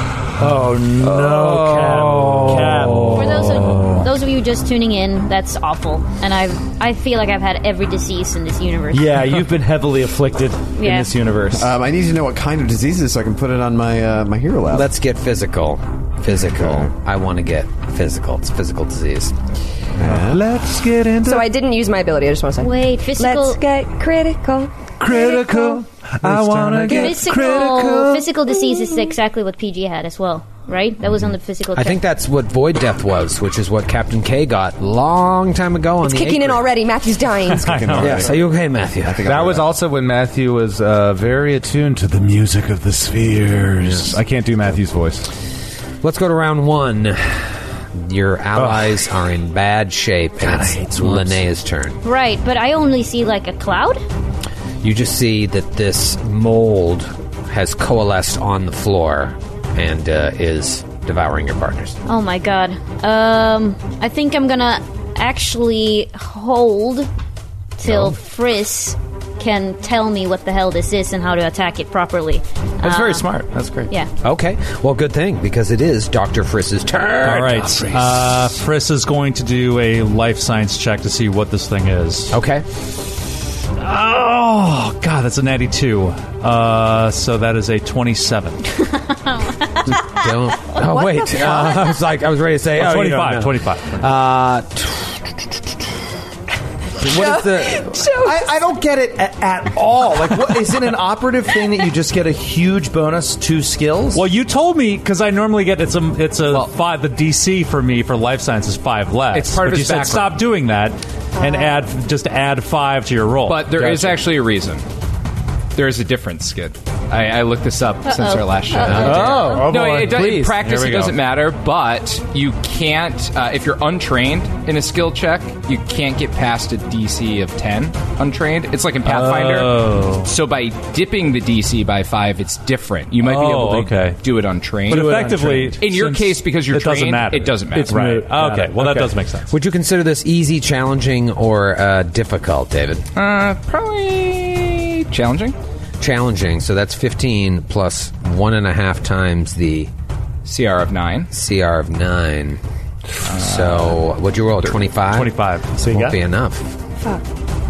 Oh no, Cam. For those Oh. of, those of you just tuning in, that's awful. And I I feel like I've had every disease in this universe. Yeah, you've been heavily afflicted in Yeah. this universe. Um, I need to know what kind of disease it is so I can put it on my uh, my hero lab. Let's get physical. Physical. I want to get physical. It's physical disease. Let's get into So I didn't use my ability. I just want to say. Wait, physical. Let's get critical. Critical. I want to get physical critical. physical disease is exactly what PG had as well, right? That was on the physical. I think that's what void death was, which is what Captain K got long time ago on It's the kicking in Acre. already. Matthew's dying. It's kicking in. Yes, are you okay, Matthew? That was also when Matthew was uh, very attuned to the music of the spheres. I can't do Matthew's voice. Let's go to round one. Your allies are in bad shape, and it's Linnea's turn. Right, but I only see like a cloud. You just see that this mold has coalesced on the floor and uh, is devouring your partners. Oh my god. Um, I think I'm gonna actually hold till Friss can tell me what the hell this is and how to attack it properly. That's Uh, very smart. That's great. Yeah. Okay, well, good thing because it is Doctor Friss's turn. All right. Uh, Friss is going to do a life science check to see what this thing is. Okay. Oh, God, that's a natty 2. Uh, so that is a 27. Don't. Oh What wait, the uh, I was like, I was ready to say Oh, oh, you 25, don't know. 25. Uh, what is the? I, I don't get it at, at all. Like, what, is it an operative thing that you just get a huge bonus to skills? Well, you told me because I normally get it's a it's a five. The DC for me for life science is five less. It's part but of you his said background. stop doing that and add just add five to your roll. But there is Gotcha. actually a reason. There is a difference, Skid. I, I looked this up since Uh-oh. our last show. Uh-oh. Oh, oh no! boy. It, it, does- in Please. practice, Here it we go. doesn't matter. But you can't, uh, if you're untrained in a skill check, you can't get past a DC of ten untrained. It's like in Pathfinder. Oh. So by dipping the DC by five, it's different. You might be able Oh, to okay. do it untrained. But Do it effectively, untrained. in your since case, because you're it doesn't trained, matter. it doesn't matter. It's Right. moot. Got Okay, it. well, that Okay. does make sense. Would you consider this easy, challenging, or uh, difficult, David? Uh, probably challenging. Challenging. So that's fifteen plus one and a half times the CR of nine. CR of nine. so what'd you roll? Twenty five. Twenty five. So won't got- be enough. Fuck.